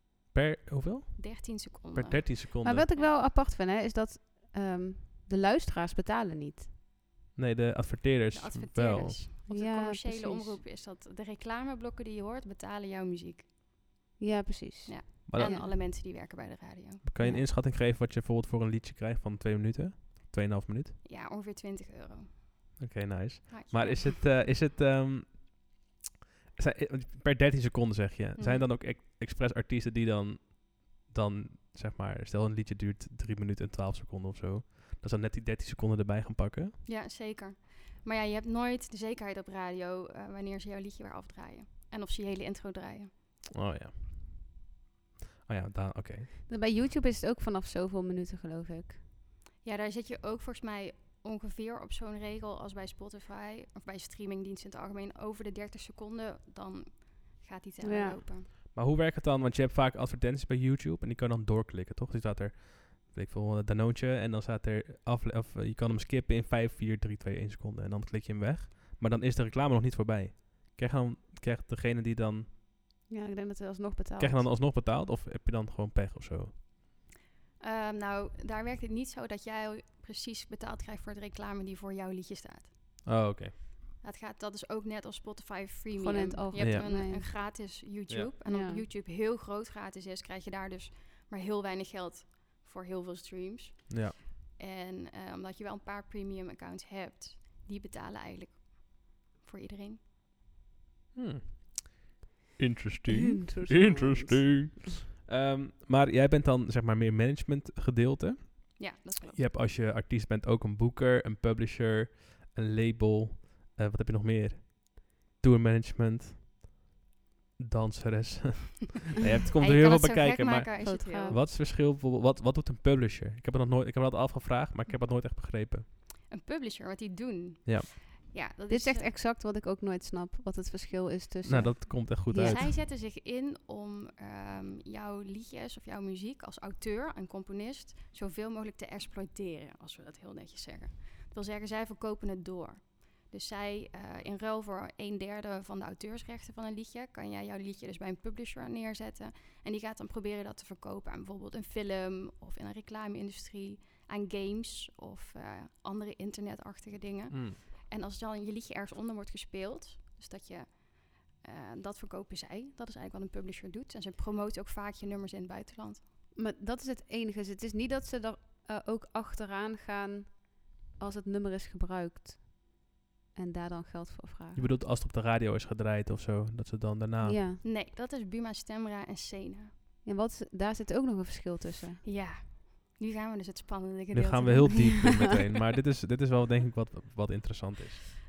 per hoeveel? 13 seconden. Per 13 seconden. Maar wat ik wel apart vind, hè, is dat ehm, de luisteraars betalen niet. Nee, de adverteerders, de wel. adverteerders. Op de Ja, commerciële precies. omroep is dat de reclameblokken die je hoort, betalen jouw muziek. Ja, precies. Ja. Maar en dan Ja. alle mensen die werken bij de radio. kan je een Ja. inschatting geven wat je bijvoorbeeld voor een liedje krijgt van twee minuten? Tweeënhalf minuut? Ja, ongeveer 20 euro. Oké, nice. Haakje Maar na. is het, eh, is het ehm, zijn, eh, want per 13 seconden zeg je, zijn Mhm. dan ook ex- expres artiesten die dan, dan, zeg maar, stel een liedje duurt 3 minuten en 12 seconden of zo, dat ze dan net die 13 seconden erbij gaan pakken? Ja, zeker. Maar ja, je hebt nooit de zekerheid op radio eh, wanneer ze jouw liedje weer afdraaien. En of ze je hele intro draaien. Oh ja. Oh ja, daar, oké. Dan Bij YouTube is het ook vanaf zoveel minuten, geloof ik. Ja, daar zit je ook volgens mij ongeveer op zo'n regel als bij Spotify of bij streamingdiensten in het algemeen. Over de 30 seconden, dan gaat iets aan Ja. lopen. Maar hoe werkt het dan? Want je hebt vaak advertenties bij YouTube en die kan dan doorklikken, toch? Dus staat er, weet ik veel, een danoontje en dan staat er, afle- of eh, je kan hem skippen in 5, 4, 3, 2, 1 seconde en dan klik je hem weg. Maar dan is de reclame nog niet voorbij. Krijg je dan, krijgt degene die dan, Ja, ik denk dat we alsnog betalen. krijg je dan alsnog betaald of heb je dan gewoon pech of zo? Ehm, nou, daar werkt het niet zo dat jij precies betaald krijgt voor de reclame die voor jouw liedje staat. Oh, oké. Dat, gaat, dat is ook net als Spotify freemium. Gewoon in het je hebt algemeen. een, Ja. een gratis YouTube. En Ja. omdat YouTube heel groot gratis is, krijg je daar dus maar heel weinig geld voor heel veel streams. Ja. En eh, omdat je wel een paar premium accounts hebt, die betalen eigenlijk voor iedereen. Hmm. Interesting. Ehm, maar jij bent dan zeg maar meer management gedeelte. Ja, dat klopt. Je hebt als je artiest bent ook een boeker, een publisher, een label. Eh, wat heb je nog meer? Tour management, danseres. nee, het komt Ja, er je kan heel het veel bij zo gek kijken. Maar maken als je het wil. Fotograaf. wat is het verschil? bijvoorbeeld- Wat, wat doet een publisher? Ik heb het nog nooit, ik heb me dat afgevraagd, maar ik heb dat nooit echt begrepen. Een publisher, wat die doen. Ja. ja dat Dit is is echt eh, exact wat ik ook nooit snap. Wat het verschil is Dus, tussen... Nou, dat komt echt goed Ja. uit. Zij zetten Dus zich in om ehm, jouw liedjes of jouw muziek als auteur en componist zoveel mogelijk te exploiteren, als we dat heel netjes zeggen. Dat wil zeggen, zij verkopen het door. Dus zij, eh, in ruil voor een derde van de auteursrechten van een liedje, kan jij jouw liedje dus bij een publisher neerzetten. En die gaat dan proberen dat te verkopen aan bijvoorbeeld een film of in een reclame-industrie, aan games of eh, andere internetachtige dingen. Mm. En als dan je liedje ergens onder wordt gespeeld, dus dat je eh, dat verkopen zij, dat is eigenlijk wat een publisher doet. En ze promoten ook vaak je nummers in het buitenland. Maar dat is het enige. Dus Het is niet dat ze er eh, ook achteraan gaan als het nummer is gebruikt. En daar dan geld voor Je vragen. bedoelt als het op de radio is gedraaid of zo, dat ze dan daarna. Ja. Nee, dat is Buma Stemra en Sena. En wat, daar zit ook nog een verschil tussen. Ja. Nu gaan we dus het spannende gedeelte. Nu gaan we heel doen. diep in meteen. Maar dit is, dit is wel denk ik wat, wat interessant is.